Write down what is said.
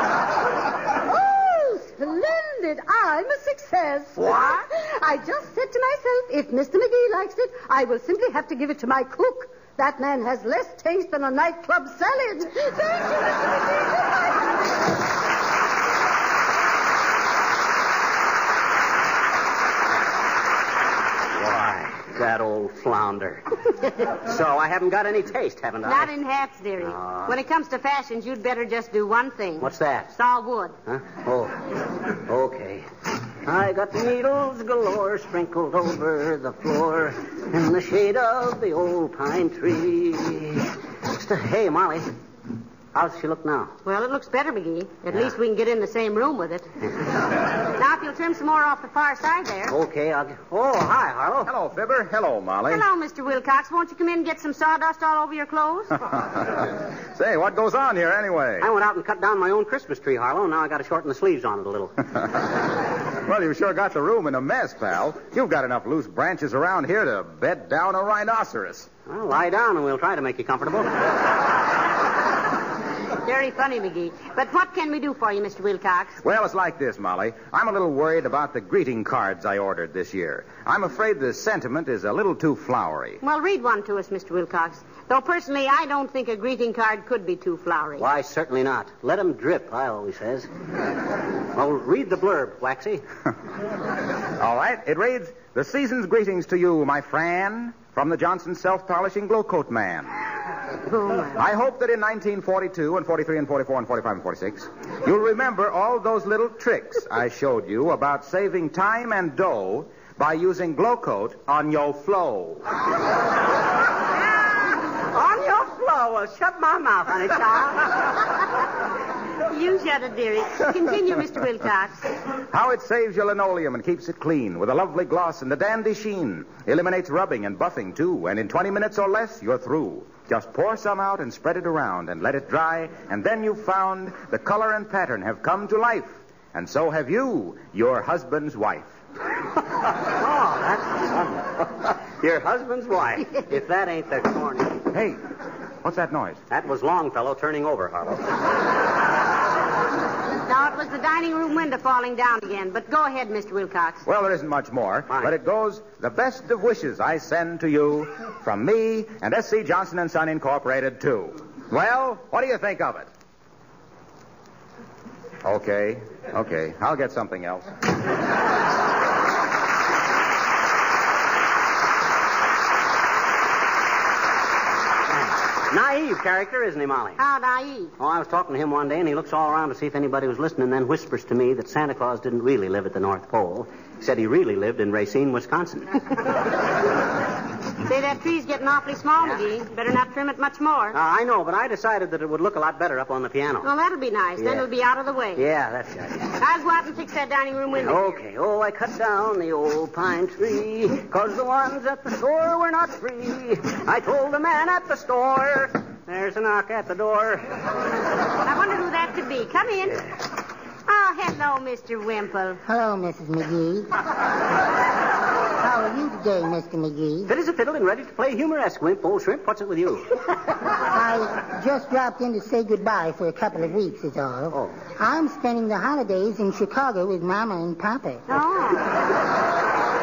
Splendid. I'm a success. What? I just said to myself, if Mr. McGee likes it, I will simply have to give it to my cook. That man has less taste than a nightclub salad. Thank you, Mr. McGee. That old flounder. so I haven't got any taste, haven't I? Not in hats, dearie. Ah. When it comes to fashions, you'd better just do one thing. What's that? Saw wood. Huh? Oh, okay. I got needles galore sprinkled over the floor in the shade of the old pine tree. Just, Hey, Molly, how's she look now? Well, it looks better, McGee. At least we can get in the same room with it. now, if you'll trim some more off the far side there. Okay, I'll. Oh, hi, Harlow. Hello, Fibber. Hello, Molly. Hello, Mr. Wilcox. Won't you come in and get some sawdust all over your clothes? Say, what goes on here anyway? I went out and cut down my own Christmas tree, Harlow. and Now I got to shorten the sleeves on it a little. Well, you sure got the room in a mess, pal. You've got enough loose branches around here to bed down a rhinoceros. well, lie down and we'll try to make you comfortable. Very funny, McGee. But what can we do for you, Mr. Wilcox? Well, it's like this, Molly. I'm a little worried about the greeting cards I ordered this year. I'm afraid the sentiment is a little too flowery. Well, read one to us, Mr. Wilcox. Though personally, I don't think a greeting card could be too flowery. Why, certainly not. Let 'em drip, I always says. well, read the blurb, Waxy. All right, it reads The season's greetings to you, my Fran, from the Johnson Self Polishing Glow Coat Man. Oh, I hope that in 1942 and 43 and 44 and 45 and 46, you'll remember all those little tricks I showed you about saving time and dough by using Glow Coat on your flow. On your floor. Well, shut my mouth, honey child. You shut it, dearie. Continue, Mr. Wilcox. How it saves your linoleum and keeps it clean with a lovely gloss and a dandy sheen. Eliminates rubbing and buffing, too. And in 20 minutes or less, you're through. Just pour some out and spread it around and let it dry. And then you've found the color and pattern have come to life. And so have you, your husband's wife. Oh, that's Your husband's wife. if that ain't the corny. Hey, what's that noise? That was Longfellow turning over, Harlow. Now, it was the dining room window falling down again. But go ahead, Mr. Wilcox. Well, there isn't much more, Fine. but it goes the best of wishes I send to you from me and S.C. Johnson and Son Incorporated, too. Well, what do you think of it? Okay, okay. I'll get something else. Naive character, isn't he, Molly? How naive. Oh, I was talking to him one day, and he looks all around to see if anybody was listening, and then whispers to me that Santa Claus didn't really live at the North Pole. He said he really lived in Racine, Wisconsin. Say, that tree's getting awfully small, McGee. Better not trim it much more. Uh, I know, but I decided that it would look a lot better up on the piano. well, that'll be nice. Then it'll be out of the way. Yeah, that's right. I'll go out and fix that dining room window. Okay. Oh, I cut down the old pine tree, 'cause the ones at the store were not free. I told the man at the store, there's a knock at the door. I wonder who that could be. Come in. Oh, hello, Mr. Wimple. Hello, Mrs. McGee. How are you today, Mr. McGee? Fit as a fiddle and ready to play humoresque, Wimp. Old shrimp, what's it with you? I just dropped in to say goodbye for a couple of weeks, is all. Oh. I'm spending the holidays in Chicago with Mama and Papa. Oh.